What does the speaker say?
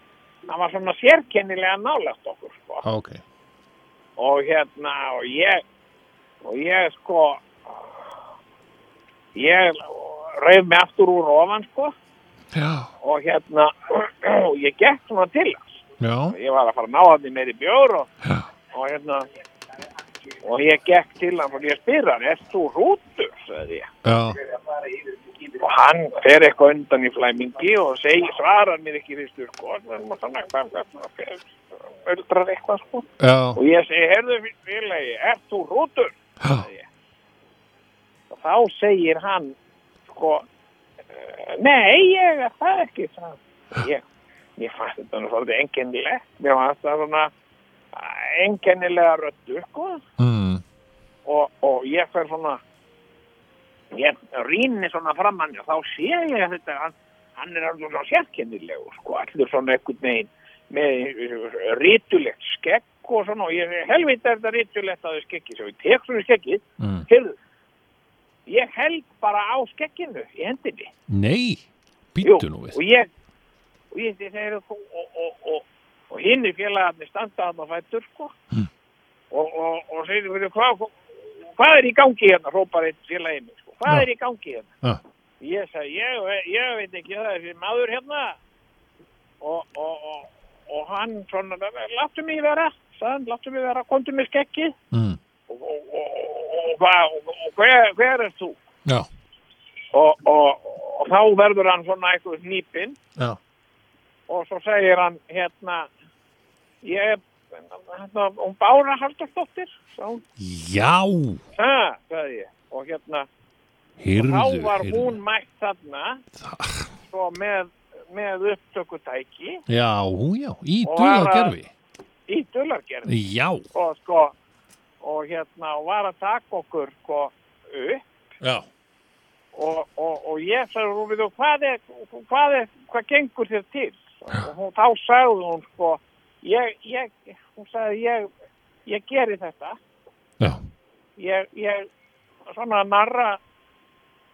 hann var svona sérkennilega nálægt okkur sko, ok, og hérna og ég og ég sko ég reyf mig aftur úr ofan sko já, og hérna og ég gekk svona til hans já, ég var að fara að ná hann í meiri bjór og, og hérna og ég gekk til hann og ég spyr hann er þú rútur, sagði ég já, og hann fer eitthvað undan í flæmingi og seg, svarar mér ekki fyrstu sko, og svona hvað- hvað- hvað- hvað- öldrar eitthvað sko já, og ég segi, heyrðu félagi, er þú rútur sagði ég og þá segir hann sko, eh, nei, ég er það ekki sagði hann. ég, ég fannst þetta nú svolítið einkennilegt mér fannst það svona eh, einkennilega röddu sko mhm, og, og ég fer svona ég rýni svona fram hann og þá sé ég að þetta hann, hann er alveg svona sérkennilegu sko, allir svona einhvern veginn með rítulegt skegg og svona og ég segi, helvita er þetta rítulegt að þau skeggi svo ég tek svona skeggið, Mm. heyrðu ég held bara á skegginu í hendinni nei, Jú, býttu nú við, og ég og ég segir og, og, og, og, og hinni félagarnir standa hann á fættur sko Hmm. og, og, og segir fyrir hvað hvað er í gangi hérna, hrópar einn félagið mig sko, hvað Já. er í gangi hérna Já. ég sagði, ég, ég veit ekki það er fyrir maður hérna og, og, og, og hann svona, láttu mig vera, sann, láttu mig vera, komdu mig skekki Mm. og, og, og, og, hvað- og, og hver, hver er þú? Já. Og, og, og þá verður hann svona eitthvað nýpinn Já. og svo segir hann hérna, ég er, hérna, hún Bára Halldórsdóttir, sá hún, Já, það, sagði ég, og hérna, heyrðu, þá var heyrðu. hún mætt þarna svo með, með upptökutæki Já, já, í Og duða var að- gerfi. í dullargerð Já. og sko og hérna og var að taka okkur sko upp Já. og, og, og ég sagði hún við þú hvað er, hvað er, hvað gengur þér til og hún, þá sagði hún sko ég, ég, hún sagði ég, ég geri þetta Já. ég, ég svona narra